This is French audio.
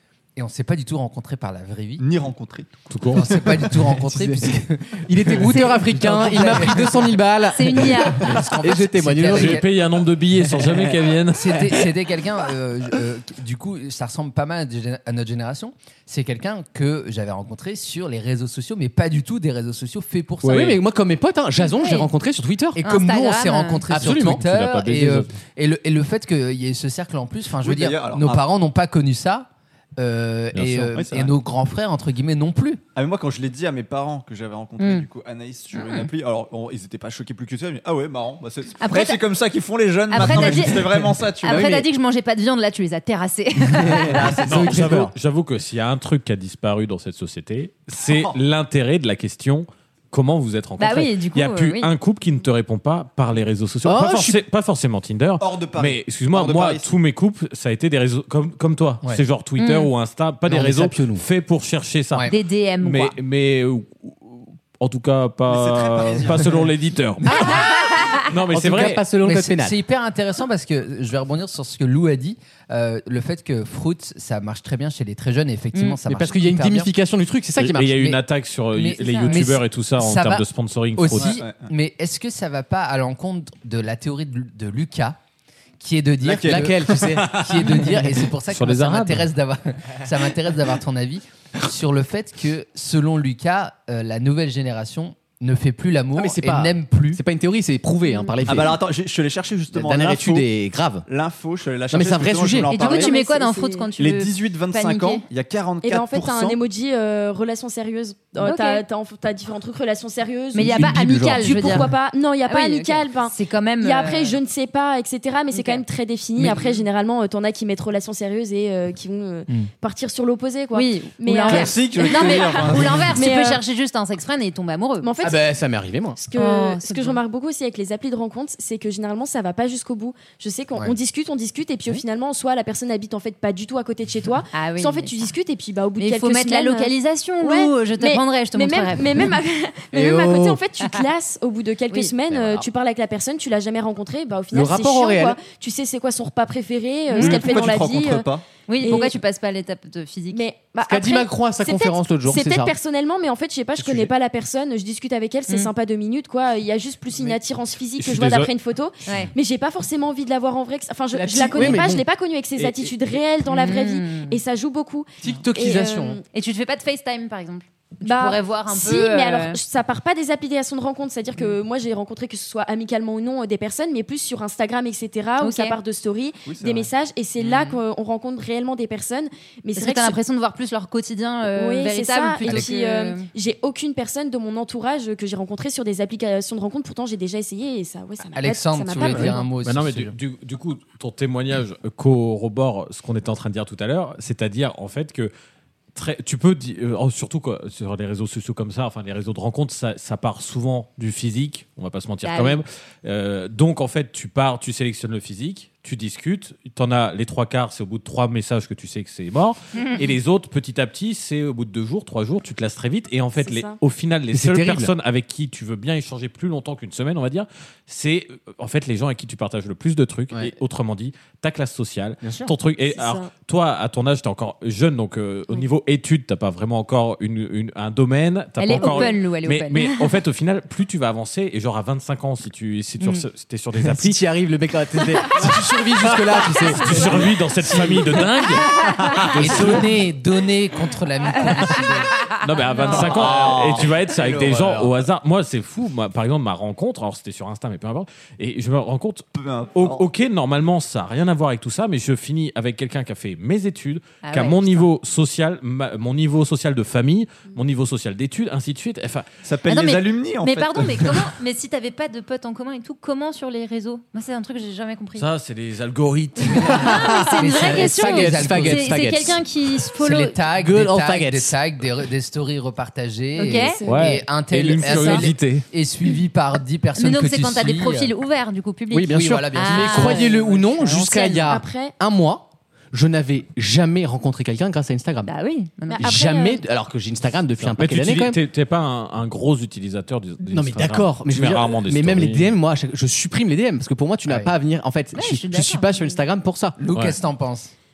Et on s'est pas du tout rencontrés par la vraie vie. Ni rencontré. Tout court. On s'est pas du tout rencontrés puisque, Il était bouteur africain, il m'a pris 200 000 balles. C'est une IA. parce qu'en Et fait, je témoigne. c'était avec- J'ai payé un nombre de billets sans jamais qu'elle vienne. C'était, c'était quelqu'un, euh, euh, qui- du coup, ça ressemble pas mal à des gé- à notre génération. C'est quelqu'un que j'avais rencontré sur les réseaux sociaux, mais pas du tout des réseaux sociaux faits pour ça. Oui, mais moi, comme mes potes, hein, Jason, j'ai rencontré sur Twitter. Et comme nous, on s'est Instagram, rencontrés Absolument. sur Twitter. Tu l'as pas baisé, et, euh, ça. et le, et le fait qu'il y ait ce cercle en plus, enfin, je Oui, veux dire, d'ailleurs, alors, nos ah. parents n'ont pas connu ça. euh, Bien et sûr. euh, Oui, c'est et vrai. nos grands frères, entre guillemets, non plus. Ah mais moi quand je l'ai dit à mes parents que j'avais rencontré Mm. du coup Anaïs sur une appli, alors on- ils étaient pas choqués plus que ça, mais ah ouais marrant. Bah, c'est- Après, ouais, t'as- c'est comme ça qu'ils font les jeunes Après, t'as maintenant. dit- C'était vraiment ça, tu Ah, vois. Après, oui, t'as mais- dit que je mangeais pas de viande, là, tu les as terrassés. Non, Zoé Kravitz. j'avoue- J'avoue que s'il y a un truc qui a disparu dans cette société, c'est Oh. l'intérêt de la question comment vous êtes rencontrés. Bah oui, du coup, Il n'y a plus euh, oui. un couple qui ne te répond pas par les réseaux sociaux. Oh, pas, je forcé- pas forcément Tinder. Hors de Paris. Mais excuse-moi, Hors de moi, Paris. tous mes couples, ça a été des réseaux comme, comme toi. Ouais. C'est genre Twitter Mm. ou Insta, pas Non, des on est réseaux sapieux, nous. faits pour chercher ça. Ouais. Des DM, Mais, quoi. mais euh, en tout cas, Mais c'est très pas, parisien. pas selon l'éditeur. non, mais En c'est tout vrai. cas, pas selon le Mais code c'est pénal. c'est hyper intéressant parce que je vais rebondir sur ce que Lou a dit. euh, le fait que Fruits, ça marche très bien chez les très jeunes, et effectivement, Mm. ça Mais marche parce qu'il y a une hyper bien. démification du truc, c'est ça Et qui Il marche. y a eu une Mais- attaque sur euh, mais- les ça- youtubeurs mais et tout ça en ça termes va de sponsoring. fraude. aussi, Ouais, ouais, ouais. mais est-ce que ça va pas à l'encontre de la théorie de, de Lucas qui est de dire Laquelle que- Laquelle, tu sais qui est de dire et c'est pour ça que Sur moi, les ça Arabes m'intéresse d'avoir ça m'intéresse d'avoir ton avis sur le fait que selon Lucas euh, la nouvelle génération ne fait plus l'amour Ah, mais c'est et pas- n'aime plus. C'est pas une théorie, c'est prouvé hein, par les faits. Ah bah alors attends, je, je suis allé chercher La justement dernière l'info. étude est grave. L'info, je suis allé la Non, chercher. mais c'est un vrai justement, je sujet. voulais en Et du coup, parler. tu mets quoi Ouais, mais dans c'est- Fruit quand tu les veux 18-25 paniquer. ans, il y a 44 Et ben en fait, t'as un emoji euh, relation sérieuse. Euh, Ok. t'as- T'as en- t'as différents trucs, relation sérieuse. Mais il n'y a Une pas bible, genre. amical, Tu- je veux dire. pourquoi pas Non, il n'y a Ah pas oui, amical. ok. enfin, C'est quand même. Il y a après, euh, je ne sais pas, etc. Mais c'est Ok. quand même très défini. Mais- Après, généralement, euh, t'en as qui mettent relation sérieuse et euh, qui vont euh, Hmm. partir sur l'opposé, quoi. Oui, Mais, ou euh, l'inverse. classique. je veux Non, te mais- dire, enfin. Ou l'inverse, tu Mais, peux euh, chercher juste un sex friend et tomber amoureux. Mais en fait, Ah bah ça m'est arrivé moi. ce que, Oh, ce c'est que je bien. remarque beaucoup aussi avec les applis de rencontre, c'est que généralement, ça va pas jusqu'au bout. Je sais qu'on Ouais. on discute, on discute, et puis au finalement, soit la personne habite en fait pas du tout à côté de chez toi, Ah oui. soit en fait mais- tu discutes, et puis bah, au bout Mais de il quelques faut mettre la semaines, euh, localisation, ouais, Lou, je t'apprendrai, je te mais montrerai. même, mais même, à, mais Et même à oh. côté, en fait, tu te lasses au bout de quelques Oui. semaines. Ben euh, voilà. Tu parles avec la personne, tu l'as jamais rencontrée. Bah, au final, Le c'est rapport au chiant. réel. quoi. Tu sais c'est quoi son repas préféré, euh, Mais ce qu'elle fait pourquoi dans la tu te vie. rencontres euh, pas Oui, Et- pourquoi tu passes pas à l'étape de physique mais bah, Ce qu'a dit après, Macron à sa c'est conférence l'autre jour, c'est c'est peut-être ça. personnellement, mais en fait, je sais pas, je Ce connais sujet. pas la personne. Je discute avec elle, c'est Mm. sympa deux minutes, quoi. Il y a juste plus une attirance physique je que suis je vois désolé. d'après une photo, Ouais. mais j'ai pas forcément envie de la voir en vrai. Enfin, je, La je la psy- connais oui, mais pas, je bon. l'ai pas connue avec ses Et- attitudes réelles dans la vraie vie, Mmh. et ça joue beaucoup. Et, TikTokisation. euh, Et tu te fais pas de FaceTime, par exemple Tu Bah, pourrais voir un si, peu. mais euh, Mm. alors ça part pas des applications de rencontre, c'est-à-dire que moi j'ai rencontré que ce soit amicalement ou non euh, des personnes, mais plus sur Instagram, etc. Où Ok. ça part de stories, Oui, c'est des vrai. messages, et c'est là qu'on on rencontre réellement des personnes. Mais c'est Parce vrai que que t'as ce- l'impression de voir plus leur quotidien euh, oui, c'est ça. véritable Et plutôt puis, que. euh, j'ai aucune personne de mon entourage que j'ai rencontrée sur des applications de rencontres. Pourtant, j'ai déjà essayé et ça, ouais, ça m'a pas- ça Alexandre, m'a tu pas voulais dire vraiment- un mot aussi Bah non, mais sur du, ce du- du coup, ton témoignage corrobore ce qu'on était en train de dire tout à l'heure, c'est-à-dire en fait que très, tu peux, di- euh, oh, surtout quoi, sur les réseaux sociaux comme ça, enfin les réseaux de rencontres, ça, ça part souvent du physique, on va pas se mentir Bah quand oui. même. Euh, donc en fait, tu pars, tu sélectionnes le physique, tu discutes, t'en as les trois quarts, c'est au bout de trois messages que tu sais que c'est mort, et les autres, petit à petit, c'est au bout de deux jours, trois jours, tu te lasses très vite, et en fait, C'est les, ça. au final, les Mais c'est seules terrible. personnes avec qui tu veux bien échanger plus longtemps qu'une semaine, on va dire, c'est euh, en fait les gens avec qui tu partages le plus de trucs Ouais. et autrement dit ta classe sociale Bien sûr. ton truc et C'est alors ça. toi à ton âge t'es encore jeune donc euh, au Oui. niveau études t'as pas vraiment encore une, une- un domaine t'as Elle pas est encore open, Lou, elle est mais, open. mais en fait au final plus tu vas avancer et genre à 25 ans si tu si tu Mm. si t'es sur des Si applis tu arrives, le mec, t'es- t'es- si tu survis jusque-là, tu sais. tu survis dans cette famille de dingue Et donner, donner contre la Ah, mythologie. Non, mais à 25 ans, et tu vas être ça avec Quelle des gens horreur. au hasard. Moi, c'est fou. Moi, par exemple, ma rencontre, alors c'était sur Insta, mais peu importe. Et je me rends compte, Peu importe. o- ok, normalement, ça n'a rien à voir avec tout ça, mais je finis avec quelqu'un qui a fait mes études, Ah qui a ouais, mon putain. niveau social, ma- mon niveau social de famille, mon niveau social d'études, ainsi de suite. Enfin, Ça s'appelle Ah non, les mais- alumni en mais fait. pardon, mais comment Mais si t'avais pas de potes en commun et tout, comment sur les réseaux Moi, c'est un truc que j'ai jamais compris. Ah, ça, c'est les algorithmes. c'est une vraie Mais question. c'est- Faggots, C'est- faggots, C'est faggots. quelqu'un qui se C'est follow. les tags, Good des old tags, faggots. des, tags des, des stories repartagées. Ok. Et, C'est- Ouais. et un Et tel- une un tel- curiosité. est suivi par 10 personnes Mais donc, que c'est tu quand t'as des suis. profils ouverts, du coup, publics. Oui, bien Oui, sûr. voilà, bien sûr. Mais Ah, croyez-le ou non, ouais. jusqu'à il y a Après, un mois, je n'avais jamais rencontré quelqu'un grâce à Instagram. Bah oui. Non, mais- Bah, après, euh, jamais, alors que j'ai Instagram depuis un Mais paquet tu d'années quand même. n'es pas un, un gros utilisateur du. Non mais d'accord, mais, je veux dire, rarement des mais même les stories. DM, moi, à chaque- je supprime les DM parce que pour moi, tu n'as Ouais. pas à venir. En fait, Ouais, je je, suis je d'accord. suis pas sur Instagram pour ça. Lou, Ouais. qu'est-ce que t'en penses